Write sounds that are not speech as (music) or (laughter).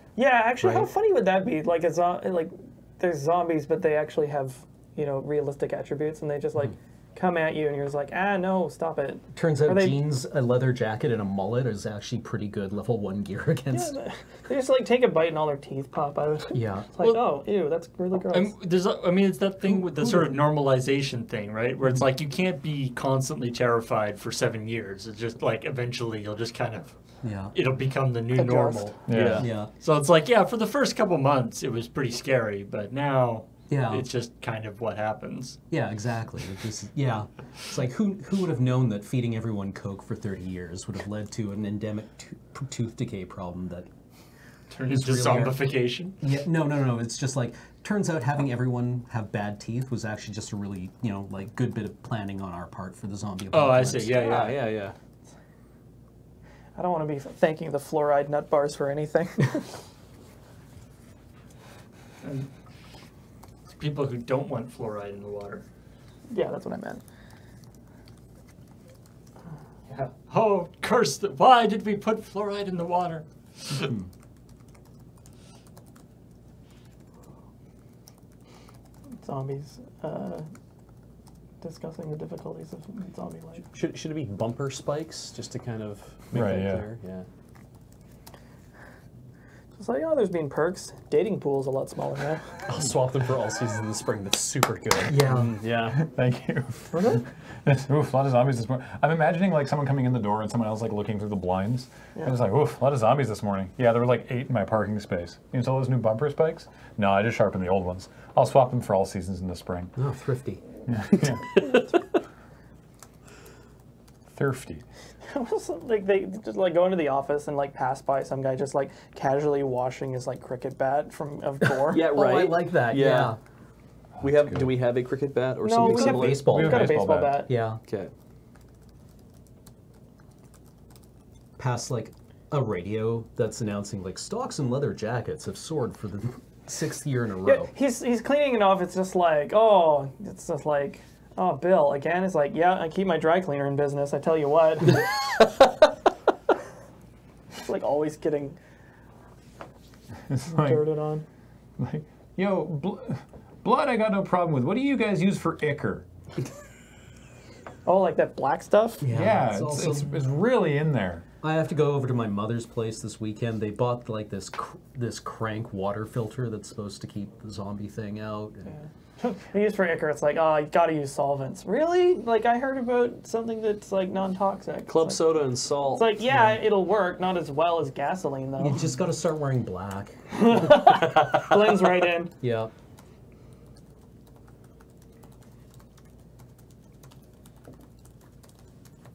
Yeah, actually, how funny would that be? Like a zo- like there's zombies, but they actually have you know realistic attributes, and they just like mm. Come at you, and you're just like, ah, no, stop it. Turns out they- jeans, a leather jacket, and a mullet is actually pretty good level one gear (laughs) Yeah, against. they just like take a bite, and all their teeth pop out. (laughs) Yeah. It's like, Well- oh, ew, that's really gross. I'm, there's a, I mean it's that thing with the sort of normalization thing, right? Where it's like you can't be constantly terrified for seven years. It's just like eventually you'll just kind of Yeah. it'll become the new Adjust. normal. Yeah. Yeah. So it's like yeah, for the first couple months it was pretty scary, but now Yeah. it's just kind of what happens. Yeah, exactly. It just- yeah, it's like who who would have known that feeding everyone Coke for thirty years would have led to an endemic to- tooth decay problem that Turn It's into really- zombification. Yeah, no, no, no. It's just like turns out having everyone have bad teeth was actually just a really, you know, like good bit of planning on our part for the zombie Oh, I see. Yeah, Yeah, yeah. yeah, yeah. I don't want to be thanking the fluoride nut bars for anything. (laughs) (laughs) And it's people who don't want fluoride in the water. Yeah, that's what I meant. Yeah. Oh, curse! The, why did we put fluoride in the water? (laughs) Zombies. Uh, discussing the difficulties of zombie life. Should, should it be bumper spikes just to kind of make Right, that yeah. clear? Yeah. It's like, oh, there's been perks. Dating pool's a lot smaller now. (laughs) I'll swap them for all seasons in the spring. That's super good. Yeah. Mm, (laughs) yeah. Thank you. (laughs) oof, a lot of zombies this morning. I'm imagining like someone coming in the door and someone else like looking through the blinds. And it's like, oof, a lot of zombies this morning. Yeah, there were like eight in my parking space. You install those new bumper spikes? No, I just sharpened the old ones. I'll swap them for all seasons in the spring. Oh, thrifty. Yeah. yeah. Thirsty. (laughs) like they just like go into the office and like pass by some guy just like casually washing his like cricket bat from of (laughs) gore. Yeah, Oh, I right. like that. Yeah. Yeah. We have. good. Do we have a cricket bat or No, something we have similar? baseball. We We've have got a baseball baseball bat. bat. Yeah. Okay. Past like a radio that's announcing like stocks and leather jackets have soared for the (laughs) sixth year in a row. Yeah, row. he's he's cleaning it off. It's just like, oh, it's just like, oh, Bill again. It's like, yeah, I keep my dry cleaner in business. I tell you what. (laughs) it's like always getting It's like, dirted on. like yo, bl- blood I got no problem with. What do you guys use for ichor? Oh, like that black stuff. Yeah, it's it's, also- it's, it's really in there. I have to go over to my mother's place this weekend. They bought like this cr- this crank water filter that's supposed to keep the zombie thing out. And They use for ichor. It's like, oh, you gotta use solvents. Really? Like I heard about something that's like non-toxic. Club like, soda and salt. It's like, yeah, it'll work. Not as well as gasoline though. You just got to start wearing black. (laughs) Blends right in. Yeah.